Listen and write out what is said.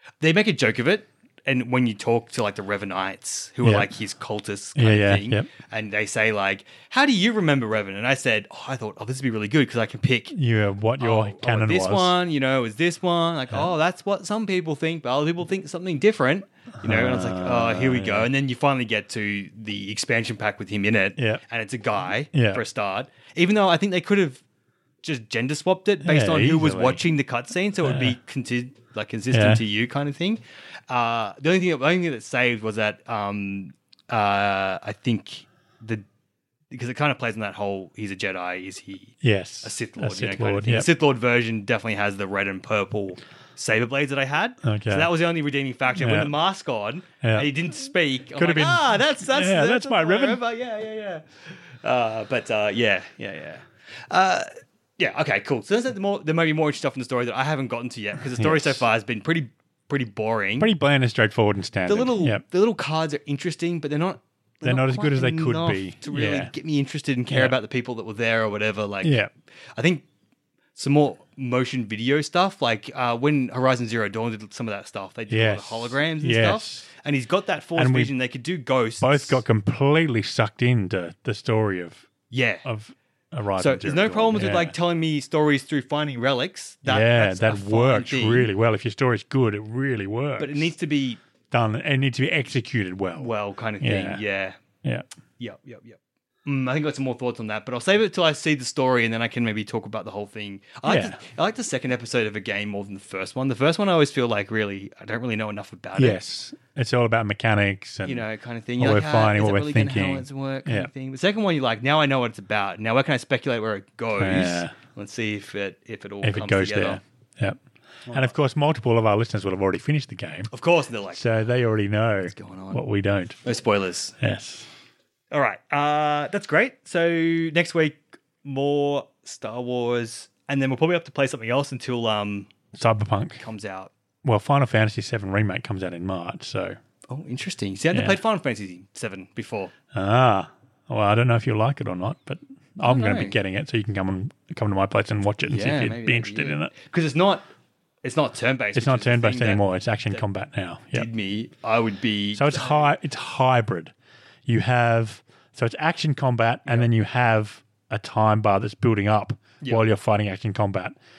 they make a joke of it. And when you talk to like the Revanites, who Yeah. are like his cultists kind Yeah, of yeah, thing, yep. and they say like, "How do you remember Revan?" And I said, "Oh, I thought, oh, this would be really good because I can pick You were what your oh, oh, canon this was. one, you know, it was this one. Like, oh, that's what some people think, but other people think something different. You know, and I was like, oh, Uh, here we go. And then you finally get to the expansion pack with him in it, Yeah. and it's a guy Yeah. for a start. Even though I think they could have just gender swapped it based Yeah, on who was easily. watching the cutscene, so it would be conti- like consistent Yeah. to you kind of thing. Uh, the only thing, the only thing that saved was that um, uh, I think the because it kind of plays on that whole he's a Jedi, is he? Yes. a Sith Lord. A you know, Sith kind of Lord. thing. The yep. Sith Lord version definitely has the red and purple saber blades that I had. Okay. So that was the only redeeming factor. With Yeah. the mask on, Yeah. and he didn't speak. Could have Could have been. been- Ah, that's that's Yeah, that's my ribbon." River. Yeah, yeah, yeah. Uh, but uh, yeah, yeah, yeah. Uh, yeah. Okay. Cool. So there's more. There may be more interesting stuff in the story that I haven't gotten to yet because the story so Yes. far has been pretty pretty boring. Pretty bland and straightforward and standard. the little Yep. the little cards are interesting, but they're not. They're not as quite good as they could enough be. to really Yeah. get me interested and care Yeah. about the people that were there or whatever. Like, Yeah. I think some more motion video stuff, like uh, when Horizon Zero Dawn did some of that stuff. They did Yes. a lot of holograms and Yes. stuff, and he's got that force And we vision. They could do ghosts. Both got completely sucked into the story of yeah. of arriving. So there's no problems with like telling me stories through finding relics. That, yeah, that's a that fine works thing, really well. If your story's good, it really works. but it needs to be done. It needs to be executed well. well, kind of Yeah. thing. Yeah, Yeah. yep, yep, yep. Mm, I think I got some more thoughts on that, but I'll save it till I see the story and then I can maybe talk about the whole thing. I like, Yeah. the, I like the second episode of a game more than the first one. The first one I always feel like really I don't really know enough about it. Yes, it's all about mechanics and you know, kind of thing. What You're we're like, ah, is finding, what it we're really gonna- thinking. How it's work, kind Yeah. of thing. The second one, you're like, now I know what it's about. Now where can I speculate where it goes? Yeah. Let's see if it if it all if comes it goes together. there. Yep. And of course, multiple of our listeners will have already finished the game, Of course, they're like so they already know going on? what we don't. no spoilers. Yes. All right, uh, that's great. So next week, more Star Wars, and then we'll probably have to play something else until um Cyberpunk. comes out. Well, Final Fantasy VII Remake comes out in March, so Oh, interesting. See, I never Yeah. played Final Fantasy Seven before. ah. Well, I don't know if you'll like it or not, but I'm going to be know. getting it, so you can come and come to my place and watch it and see if you'd be interested in it. because it's not it's not turn based. It's not turn-based anymore; it's action combat now. Yeah. Did me? I would be So it's high. It's hybrid. You have so it's action combat, and then you have a time bar that's building up while you're fighting action combat.